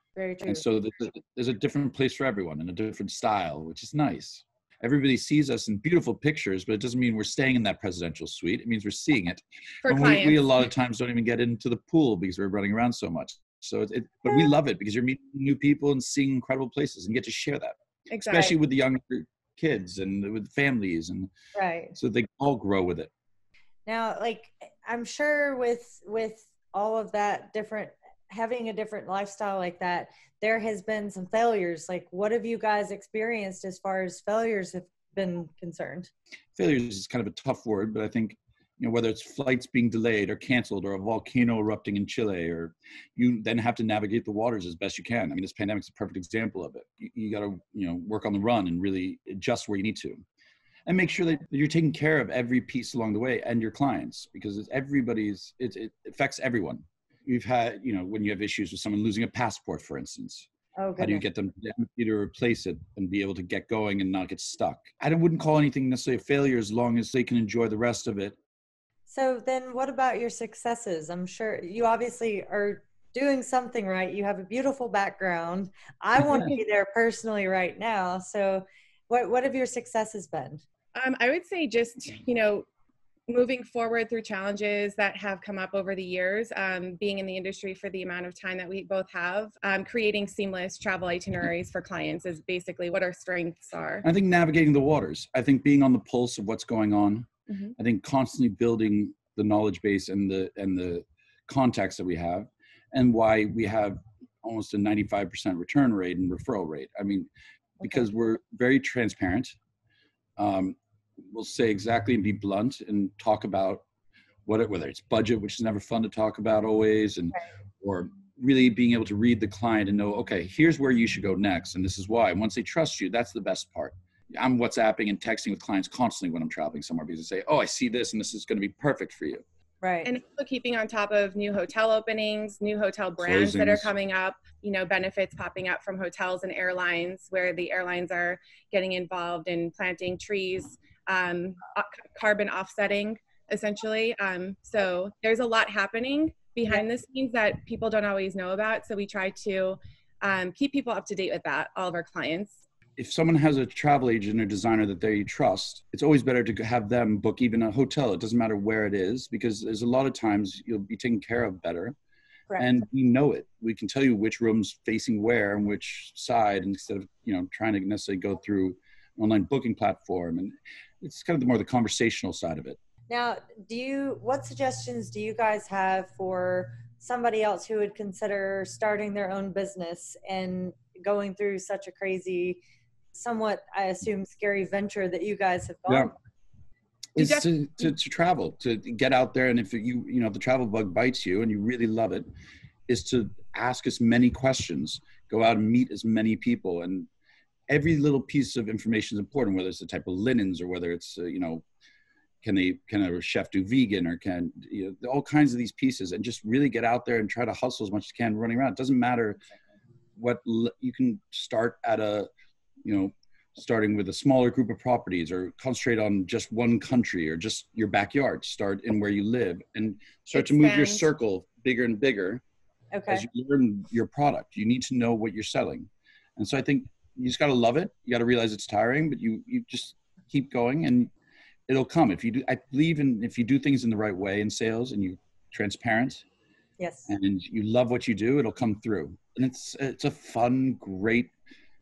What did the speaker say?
Very true. And so there's a different place for everyone and a different style, which is nice everybody sees us in beautiful pictures, but it doesn't mean we're staying in that presidential suite. It means we're seeing it. For and we, we a lot of times don't even get into the pool because we're running around so much. So it, it but we love it because you're meeting new people and seeing incredible places and get to share that, exactly. especially with the younger kids and with families and right. so they all grow with it. Now, like I'm sure with with all of that different having a different lifestyle like that, there has been some failures. Like, what have you guys experienced as far as failures have been concerned? Failures is kind of a tough word, but I think you know whether it's flights being delayed or canceled or a volcano erupting in Chile, or you then have to navigate the waters as best you can. I mean, this pandemic is a perfect example of it. You, you got to you know work on the run and really adjust where you need to and make sure that you're taking care of every piece along the way and your clients because it's everybody's it, it affects everyone you've had, you know, when you have issues with someone losing a passport, for instance. Oh, How do you get them to replace it and be able to get going and not get stuck? I wouldn't call anything necessarily a failure as long as they can enjoy the rest of it. So then what about your successes? I'm sure you obviously are doing something right. You have a beautiful background. I want to be there personally right now. So what what have your successes been? Um, I would say just, you know, moving forward through challenges that have come up over the years, um, being in the industry for the amount of time that we both have, um, creating seamless travel itineraries for clients is basically what our strengths are. I think navigating the waters. I think being on the pulse of what's going on. Mhm. I think constantly building the knowledge base and the and the contacts that we have, and why we have almost a 95% return rate and referral rate. I mean, because we're very transparent. Um, we'll say exactly and be blunt and talk about what it, whether it's budget, which is never fun to talk about always, and or really being able to read the client and know, okay, here's where you should go next, and this is why. And once they trust you, that's the best part. I'm WhatsApping and texting with clients constantly when I'm traveling somewhere because they say, oh, I see this, and this is going to be perfect for you. Right. and also keeping on top of new hotel openings new hotel brands that are coming up you know benefits popping up from hotels and airlines where the airlines are getting involved in planting trees um, carbon offsetting essentially um, so there's a lot happening behind the scenes that people don't always know about so we try to um, keep people up to date with that all of our clients if someone has a travel agent or designer that they trust, it's always better to have them book even a hotel. It doesn't matter where it is because there's a lot of times you'll be taken care of better. Correct. And we know it. We can tell you which room's facing where and which side instead of, you know, trying to necessarily go through an online booking platform. And it's kind of the more the conversational side of it. Now, do you what suggestions do you guys have for somebody else who would consider starting their own business and going through such a crazy, somewhat I assume scary venture that you guys have gone? Yeah. is to, to, to travel, to get out there. And if you, you know, if the travel bug bites you and you really love it, is to ask as many questions, go out and meet as many people. And every little piece of information is important, whether it's the type of linens or whether it's, uh, you know, can they, can a chef do vegan or can, you know, all kinds of these pieces and just really get out there and try to hustle as much as you can running around. It doesn't matter what l- you can start at a, you know, starting with a smaller group of properties or concentrate on just one country or just your backyard. Start in where you live and start to move your circle bigger and bigger Okay. as you learn your product. You need to know what you're selling. And so i think you just got to love it. You got to realize it's tiring but you you just keep going and it'll come. If you do i believe in if you do things in the right way in sales and you transparent Yes. and you love what you do it'll come through. And it's it's a fun great